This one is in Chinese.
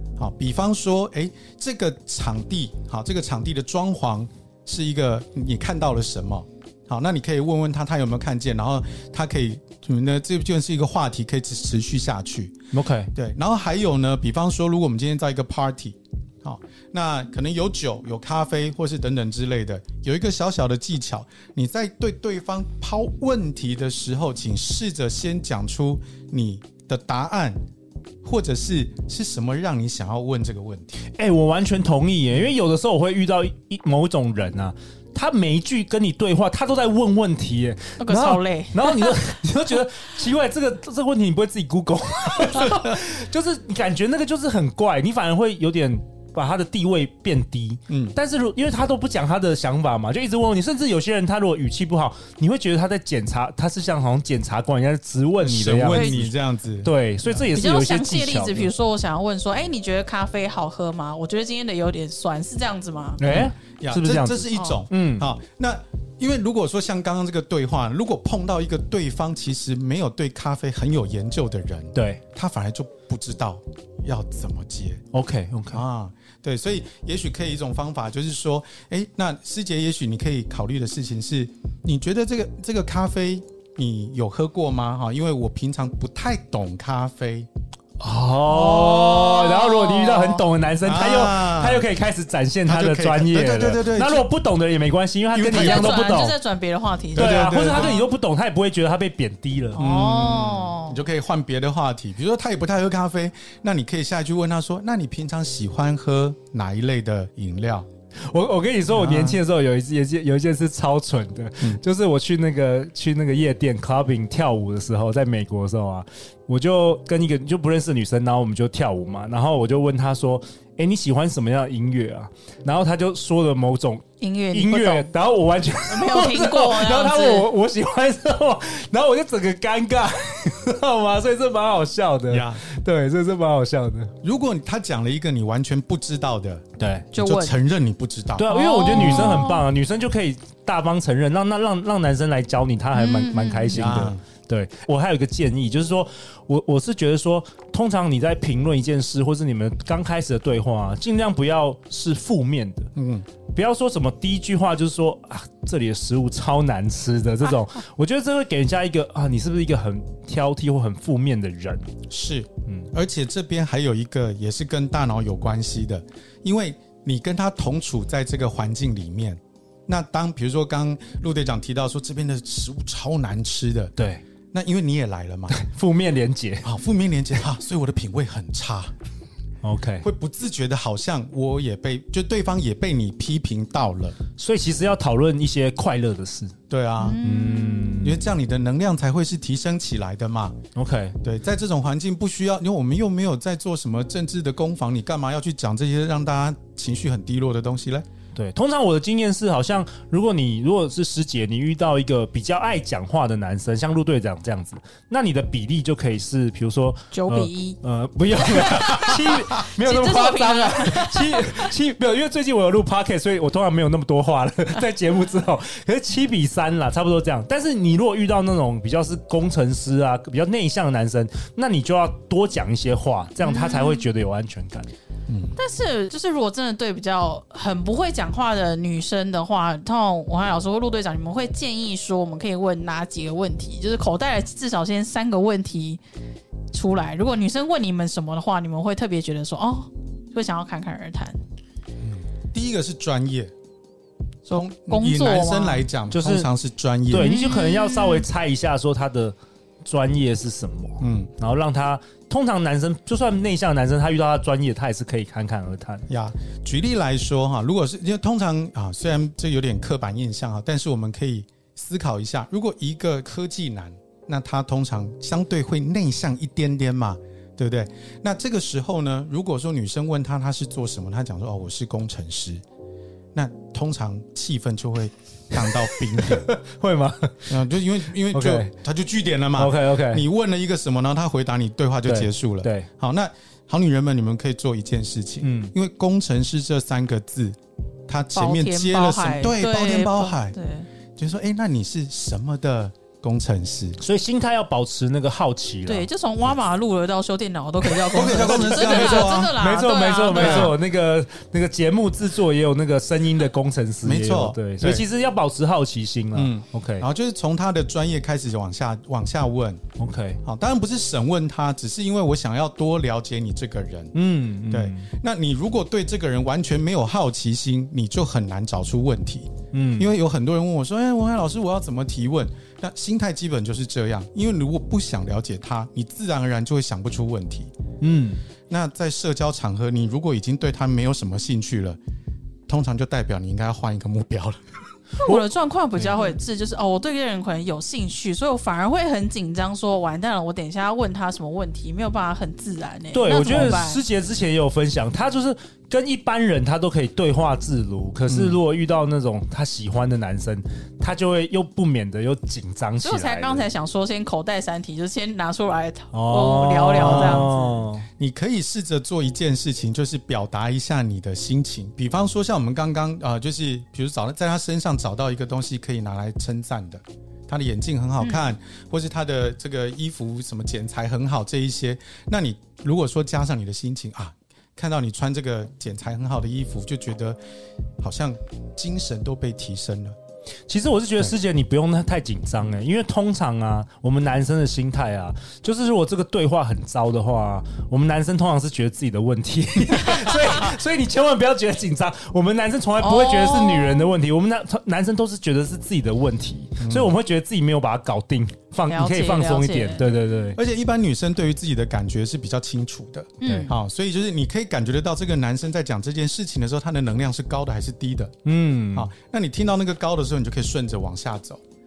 好，比方说，诶，这个场地，好，这个场地的装潢是一个你看到了什么？好，那你可以问问他，他有没有看见？然后他可以，嗯那这就是一个话题，可以持持续下去。 OK，对，然后还有呢，比方说，如果我们今天在一个 party，好、那可能有酒、有咖啡，或是等等之类的，有一个小小的技巧，你在对对方抛问题的时候，请试着先讲出你的答案或者是是什么让你想要问这个问题？哎、我完全同意耶，因为有的时候我会遇到一一某种人啊，他每一句跟你对话，他都在问问题耶，那个然后超累。然后你就你就觉得奇怪，这个这个问题你不会自己 Google，就是你感觉那个就是很怪，你反而会有点把他的地位变低。嗯，但是如因为他都不讲他的想法嘛，就一直问问你，甚至有些人他如果语气不好，你会觉得他在检查，他是像好像检察官一样在质问你的审样子。问你这样子，对，所以这也比是有较一些详细技的例巧子，的。比如说我想要问说，哎、你觉得咖啡好喝吗？我觉得今天的有点酸，是这样子吗？哎、呀，是不是这样子这是一种。嗯，好，那因为如果说像刚刚这个对话，如果碰到一个对方其实没有对咖啡很有研究的人，对他反而就不知道要怎么接，OK OK，啊。对，所以也许可以一种方法就是说，诶，那师姐，也许你可以考虑的事情是，你觉得这个这个咖啡你有喝过吗？哈，因为我平常不太懂咖啡，哦，然后如果你遇到很懂的男生，他又啊他又可以开始展现他的专业了，他就可以对对对对对那如果不懂的也没关系，因为他跟因你为一他样在都不转，啊就懂，在转别的话题。对啊，对对对嗯或者他跟你都不懂，他也不会觉得他被贬低了。哦你，就可以换别的话题，比如说他也不太喝咖啡，那你可以下一句问他说：“那你平常喜欢喝哪一类的饮料我我跟你说，嗯我年轻的时候有一次有一件有一件事超蠢的，就是我去那个去那个夜店 clubbing 跳舞的时候，在美国的时候啊，我就跟一个就不认识的女生，然后我们就跳舞嘛，然后我就问她说：“哎，你喜欢什么样的音乐啊？”然后她就说了某种音乐哎你音不懂乐，然后我完全没有听过 然后他这问样子我我喜欢什么， 然后我就整个尴尬， 知道吗？所以这蛮好笑？”的，呀，对，所以这蛮好笑的，如果他讲了一个你完全不知道的，对就你就问承认你不知道。对啊，哦因为我觉得女生很棒啊，女生就可以大方承认，让那让让男生来教你，他还蛮嗯蛮开心的啊。对我还有一个建议，就是说我我是觉得说，通常你在评论一件事，或是你们刚开始的对话、啊，尽量不要是负面的，嗯，不要说什么第一句话就是说啊，这里的食物超难吃 的这种，我觉得这会给人家一个啊，你是不是一个很挑剔或很负面的人？是，嗯嗯，而且这边还有一个也是跟大脑有关系的，因为你跟他同处在这个环境里面。那当比如说刚陆队长提到说这边的食物超难吃的，对，那因为你也来了嘛，负面连结。啊，负面连接啊，所以我的品味很差。 OK，会不自觉的，好像我也被，就对方也被你批评到了。所以其实要讨论一些快乐的事。对啊，嗯因为这样你的能量才会是提升起来的嘛。 ，OK，对，在这种环境不需要，因为我们又没有在做什么政治的攻防，你干嘛要去讲这些让大家情绪很低落的东西嘞？对，通常我的经验是，好像如果你如果是师姐，你遇到一个比较爱讲话的男生，像陆队长这样子，那你的比例就可以是，比如说九比一，呃， 不用了，七没有那么夸张啊，七七没有，因为最近我有录 p o c k e t 所以我通常没有那么多话了，在节目之后，可是七比三啦，差不多这样。但是你如果遇到那种比较是工程师啊，比较内向的男生，那你就要多讲一些话，这样他才会觉得有安全感。但是就是如果真的对比较很不会讲话的女生的话，通常我和老师或陆队长，你们会建议说我们可以问哪几个问题？就是口袋至少先三个问题出来。如果女生问你们什么的话，你们会特别觉得说哦，会想要侃侃而谈，第一个是专业，说工以作吗男生来讲，就是通常是专业。对，，你就可能要稍微猜一下，说他的专业是什么，嗯然后让他。通常男生就算内向的男生，他遇到他的专业，他也是可以侃侃而谈。呀，举例来说哈，如果是因为通常啊，虽然这有点刻板印象哈，但是我们可以思考一下，如果一个科技男，那他通常相对会内向一点点嘛，对不对？那这个时候呢，如果说女生问他他是做什么，他讲说哦我是工程师，那通常气氛就会降到冰点， 会吗嗯，就因为因为就 OK 他就据点了嘛。 ？OK OK，你问了一个什么，然后他回答你，对话就对结束了。对，好，那好女人们，你们可以做一件事情，嗯，因为工程师这三个字，它前包面天接包了什海么？对，包天包海，啊对，就是说，哎、那你是什么的工程师？所以心态要保持那个好奇啦。对，就从挖马路了到修电脑都可以叫工程都可以叫工程师，师真啊的没错啊啦，真的啦，没错，对啊没错，对没啊错。那个那个节目制作也有那个声音的工程师也有，没错对，对所以其实要保持好奇心啦。嗯嗯，OK 然后就是从他的专业开始往下往下问。 OK，好，当然不是审问他，只是因为我想要多了解你这个人。嗯，嗯对，那你如果对这个人完全没有好奇心，你就很难找出问题。嗯因为有很多人问我说：“哎、文海老师，我要怎么提问？”那心态基本就是这样，因为如果不想了解他，你自然而然就会想不出问题。嗯，那在社交场合，你如果已经对他没有什么兴趣了，通常就代表你应该要换一个目标了。那我的状况比较会嗯是，就是哦，我对这个人可能有兴趣，所以我反而会很紧张，说完蛋了，我等一下要问他什么问题，没有办法很自然呢、对，那我怎觉么得办师姐之前也有分享，她就是跟一般人她都可以对话自如，可嗯是如果遇到那种她喜欢的男生，她就会又不免的又紧张起所来了。以我才刚才想说，先口袋三题，就是先拿出来讨哦聊聊这样子。 你可以试着做一件事情，就是表达一下你的心情。比方说，像我们刚刚啊，呃就是比如找在他身上找到一个东西可以拿来称赞的，他的眼镜很好看，或是他的这个衣服什么剪裁很好这一些。那你如果说加上你的心情啊，看到你穿这个剪裁很好的衣服，就觉得好像精神都被提升了。其实我是觉得师姐你不用太紧张哎，因为通常啊，我们男生的心态啊，就是如果这个对话很糟的话、啊我们男生通常是觉得自己的问题， 所以所以你千万不要觉得紧张。我们男生从来不会觉得是女人的问哦题，我们男男生都是觉得是自己的问题，所以我们会觉得自己没有把它搞定，放嗯了解你可以放松一点了解，对对对，而且一般女生对于自己的感觉是比较清楚的，嗯，好，所以就是你可以感觉得到这个男生在讲这件事情的时候，他的能量是高的还是低的。嗯，好，那你听到那个高的时候，你就可以顺着往下走。